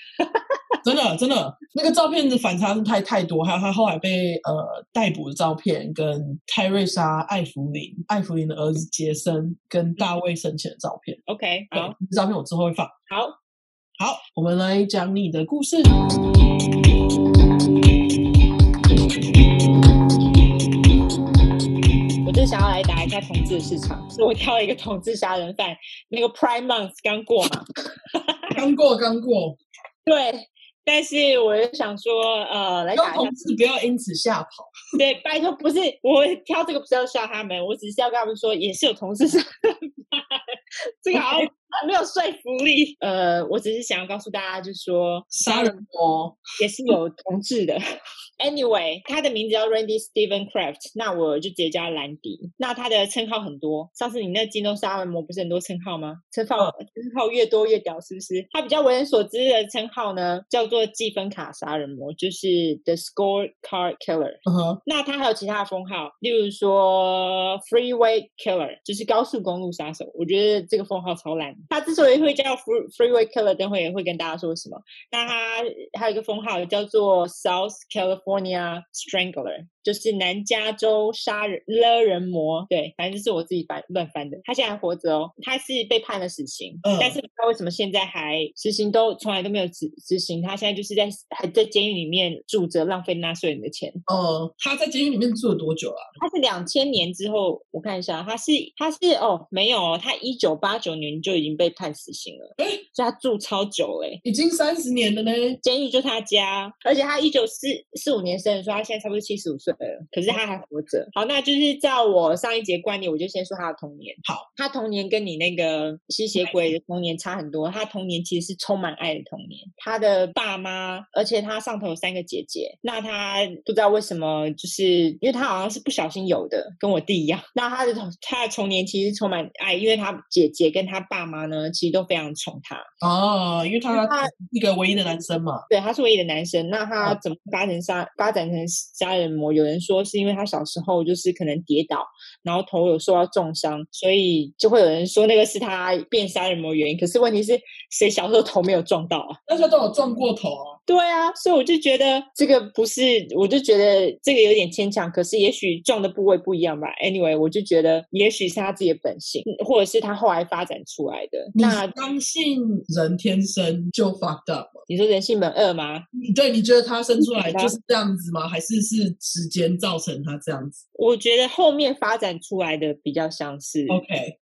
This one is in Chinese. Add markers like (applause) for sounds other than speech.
真的，真的，那个照片的反差是太太多，还有他后来被呃逮捕的照片，跟泰瑞莎·艾弗林、艾弗林的儿子杰森跟大卫生前的照片。 OK，对嗯好，，这照片我之后会放。好，好，我们来讲你的故事。我就想要来打一下同志市场， (laughs) 所以我挑了一个同志杀人犯，那个 Prime Month 刚过 (laughs) 嘛，刚过，刚过，对，但是我就想说，呃，来要打一下同，志不要因此吓跑。对，拜托，不是我挑这个不是要笑他们，我只是要跟他们说，也是有同事是这个好像没有说服力。呃，我只是想要告诉大家，就是说杀人魔，也是有同志的。Anyway，他的名字叫 Randy Steven Craft，那我就直接叫他兰迪。那他的称号很多，上次你那金钟杀人魔不是很多称号吗？称号、称号越多越屌，是不是？他比较为人所知的称号呢，叫做计分卡杀人魔，就是 The Scorecard Killer。嗯哼，那他还有其他的封号，例如说 Freeway Killer，就是高速公路杀手。我觉得这个封号超烂。他之所以会叫 Free Freeway Killer，等会也会跟大家说为什么。那他还有一个封号叫做 South California Strangler，就是南加州杀人勒人魔。对，反正就是我自己翻乱翻的。他现在还活着哦，他是被判了死刑，嗯但是不知道为什么现在还执行都从来都没有执执行。他现在就是在还在监狱里面住着，浪费纳税人的钱。呃，他在监狱里面住了多久啊？他是两千年之后，我看一下，他是他是哦，没有哦，他一九八九年就已经被判死刑了，所以他住超久欸嘞、已经三十年了呢。监狱就他家，而且他一九四四五年生的，所以他现在差不多七十五岁了，可是他还活着。好，那就是照我上一节观念，我就先说他的童年。好，他童年跟你那个吸血鬼的童年差很多，他童年其实是充满爱的童年。他的爸妈，而且他上头有三个姐姐，那他不知道为什么，就是因为他好像是不小心有的，跟我弟一 (laughs) 样。那他的童他的童年其实充满爱，因为他姐姐跟他爸妈呢，其实都非常宠他。哦，因为他他一个唯一的男生嘛。对，他是唯一的男生。那他哦怎么发展杀发展成杀人魔？有人说是因为他小时候就是可能跌倒，然后头有受到重伤，所以就会有人说那个是他变杀人魔原因。可是问题是谁小时候头没有撞到啊？ (laughs) 大家都有撞过头啊。对啊，所以我就觉得这个不是，我就觉得这个有点牵强。可是也许撞的部位不一样吧。Anyway，我就觉得也许是他自己的本性，或者是他后来发展出来的。你那相信人天生就 fucked up 吗？你说人性本恶吗？你对，你觉得他生出来是的就是这样子吗？还是是时间造成他这样子我觉得后面发展出来的比较像是？OK，